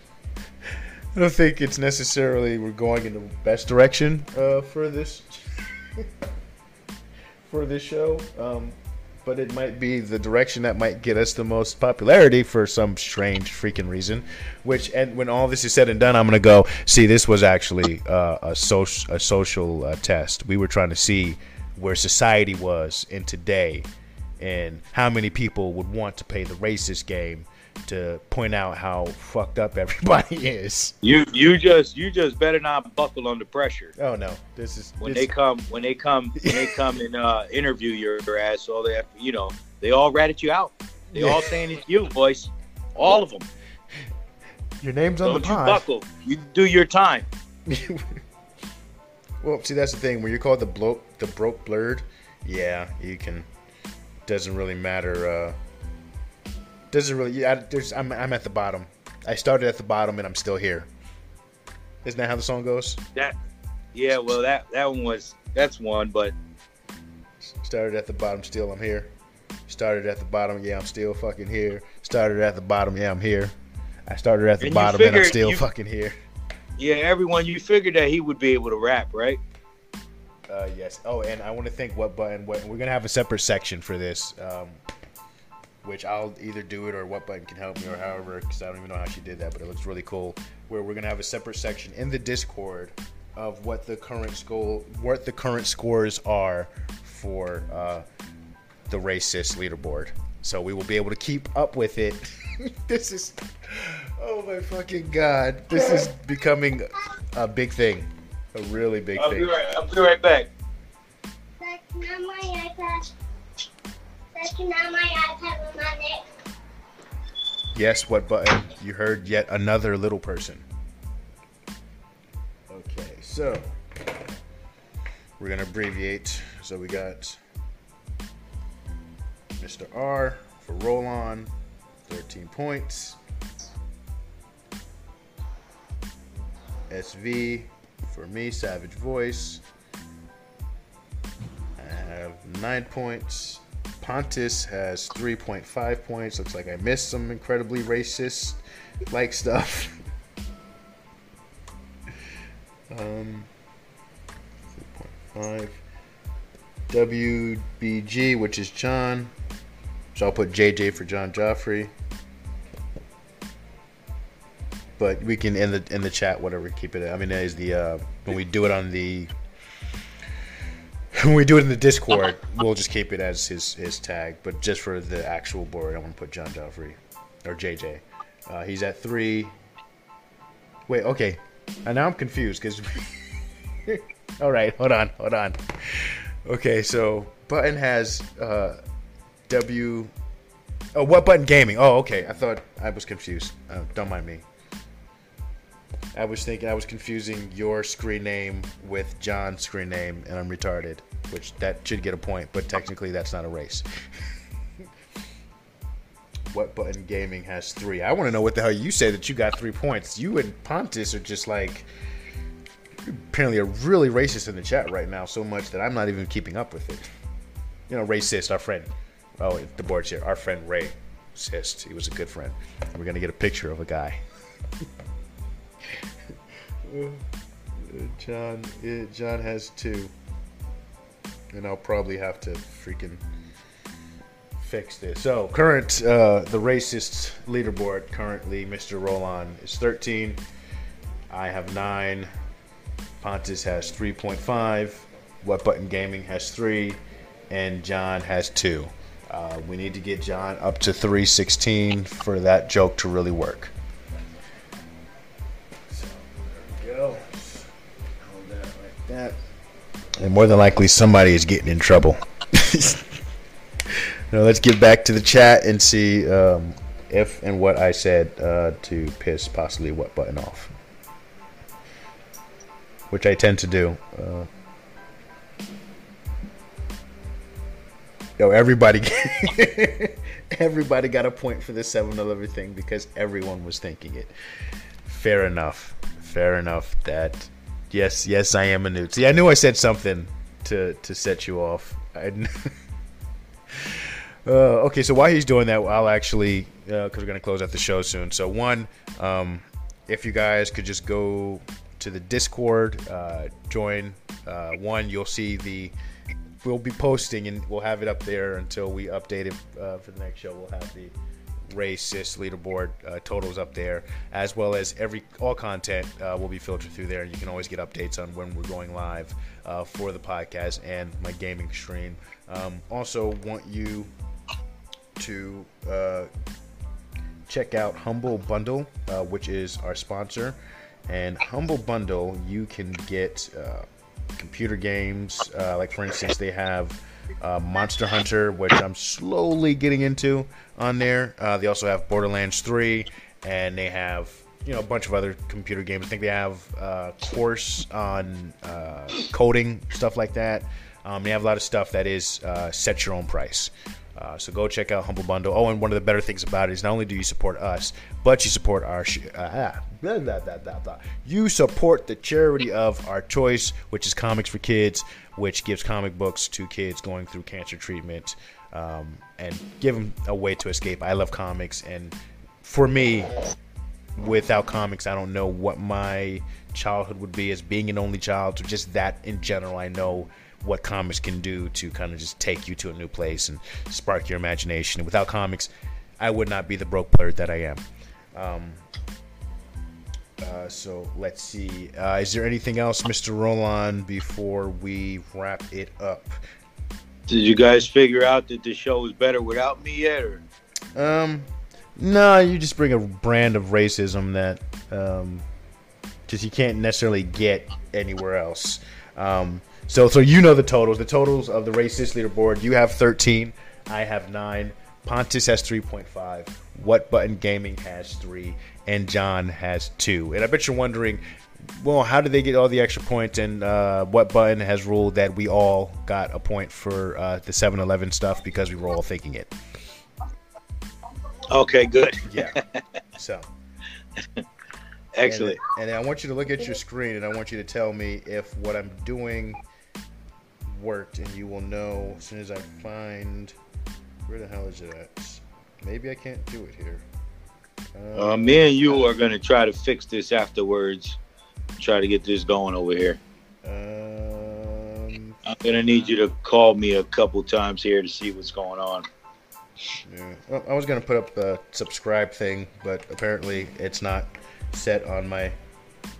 I don't think it's necessarily we're going in the best direction uh, for this for this show. Um, but it might be the direction that might get us the most popularity for some strange freaking reason. Which, and when all this is said and done, I'm gonna go see. This was actually uh, a social a social uh, test. We were trying to see where society was in today, and how many people would want to play the racist game to point out how fucked up everybody is. You you just you just better not buckle under pressure. Oh no, this is when this, they come when they come when they come and uh, interview your, your ass. All they have, you know, they all ratted you out. They Yeah. all saying it's you, boys. All of them. your name's on Don't the you buckle. You do your time. well, see, that's the thing. When you're called the bloke, the broke blurred, yeah, you can. Doesn't really matter. Uh, doesn't really. Yeah, there's. I'm. I'm at the bottom. I started at the bottom and I'm still here. Isn't that how the song goes? That yeah, well that that one was that's one, but Started at the bottom, still I'm here. Started at the bottom, yeah, I'm still fucking here. Started at the bottom, yeah, I'm here. I started at the And bottom and I'm still you- fucking here. yeah, everyone you figured that he would be able to rap, right? Uh, yes. Oh, and I want to thank what button. What we're gonna have a separate section for this, um, which I'll either do it or what button can help me or however, because I don't even know how she did that, but it looks really cool. Where we're gonna have a separate section in the Discord of what the current score, what the current scores are for uh, the racist leaderboard. So we will be able to keep up with it. this is, oh my fucking god, this is becoming a big thing, a really big I'll be thing. right. I'll be right back. That's not my iPad. Yes, what button? You heard yet another little person. Okay, so we're gonna abbreviate. So we got Mr. R for Rolon, 13 points. SV for me, Savage Voice. I have nine points. Pontus has 3.5 points. Looks like I missed some incredibly racist like stuff. um, 3.5. WBG, which is John. So I'll put JJ for John Joffrey. But we can in the in the chat whatever keep it. I mean, that is the uh, when we do it on the when we do it in the Discord, we'll just keep it as his his tag. But just for the actual board, I want to put John Joffrey or JJ. Uh, he's at three. Wait, okay. And now I'm confused because. All right, hold on, hold on. Okay, so Button has uh, W. Oh, what Button Gaming? Oh, okay. I thought I was confused. Uh, don't mind me. I was thinking I was confusing your screen name with John's screen name, and I'm retarded, which that should get a point, but technically that's not a race. what button gaming has three? I want to know what the hell you say that you got three points. You and Pontus are just like apparently are really racist in the chat right now, so much that I'm not even keeping up with it. You know, racist, our friend. Oh, the board's here. Our friend Ray, Sist. He was a good friend. We're gonna get a picture of a guy. John, John has two, and I'll probably have to freaking fix this. So current, uh, the racist leaderboard currently, Mr. Rolon is 13. I have nine. Pontus has 3.5. What Button Gaming has three, and John has two. Uh, we need to get John up to 316 for that joke to really work. And more than likely, somebody is getting in trouble. now let's get back to the chat and see um, if and what I said uh, to piss possibly what button off, which I tend to do. Uh, yo, everybody, everybody got a point for the 7-Eleven thing because everyone was thinking it. Fair enough. Fair enough. That yes, yes, I am a newt. See, I knew I said something to to set you off. I, uh, okay, so while he's doing that, I'll actually because we're gonna close out the show soon. So one, um, if you guys could just go to the Discord, uh, join. Uh, one, you'll see the. We'll be posting and we'll have it up there until we update it uh, for the next show. We'll have the race cis leaderboard uh, totals up there, as well as every all content uh, will be filtered through there. You can always get updates on when we're going live uh, for the podcast and my gaming stream. Um, also, want you to uh, check out Humble Bundle, uh, which is our sponsor. And Humble Bundle, you can get uh, computer games. Like, for instance, they have uh, Monster Hunter, which I'm slowly getting into on there. Uh, they also have Borderlands 3, and they have you know a bunch of other computer games. I think they have uh, course on uh, coding stuff like that. Um, they have a lot of stuff that is uh, set your own price. Uh, so go check out Humble Bundle. Oh, and one of the better things about it is not only do you support us, but you support our sh- uh, blah, blah, blah, you support the charity of our choice, which is Comics for Kids, which gives comic books to kids going through cancer treatment um, and give them a way to escape. I love comics, and for me, without comics, I don't know what my childhood would be as being an only child. So just that in general, I know what comics can do to kind of just take you to a new place and spark your imagination. Without comics, I would not be the broke player that I am. Um, uh, so let's see. Uh, is there anything else, Mr. Rolon, before we wrap it up? Did you guys figure out that the show is better without me yet? Or? Um, no, you just bring a brand of racism that um, just you can't necessarily get anywhere else. Um, so, so you know the totals. The totals of the racist leaderboard. You have 13. I have nine. Pontus has 3.5. What Button Gaming has three, and John has two. And I bet you're wondering, well, how did they get all the extra points? And uh, What Button has ruled that we all got a point for uh, the 7-Eleven stuff because we were all thinking it. Okay, good. Yeah. So. Excellent. And, and I want you to look at your screen, and I want you to tell me if what I'm doing worked, and you will know as soon as I find where the hell is it at. Maybe I can't do it here. Uh, me and you are gonna try to fix this afterwards. Try to get this going over here. Um, I'm gonna need you to call me a couple times here to see what's going on. yeah. Well, I was gonna put up the subscribe thing, but apparently it's not set on my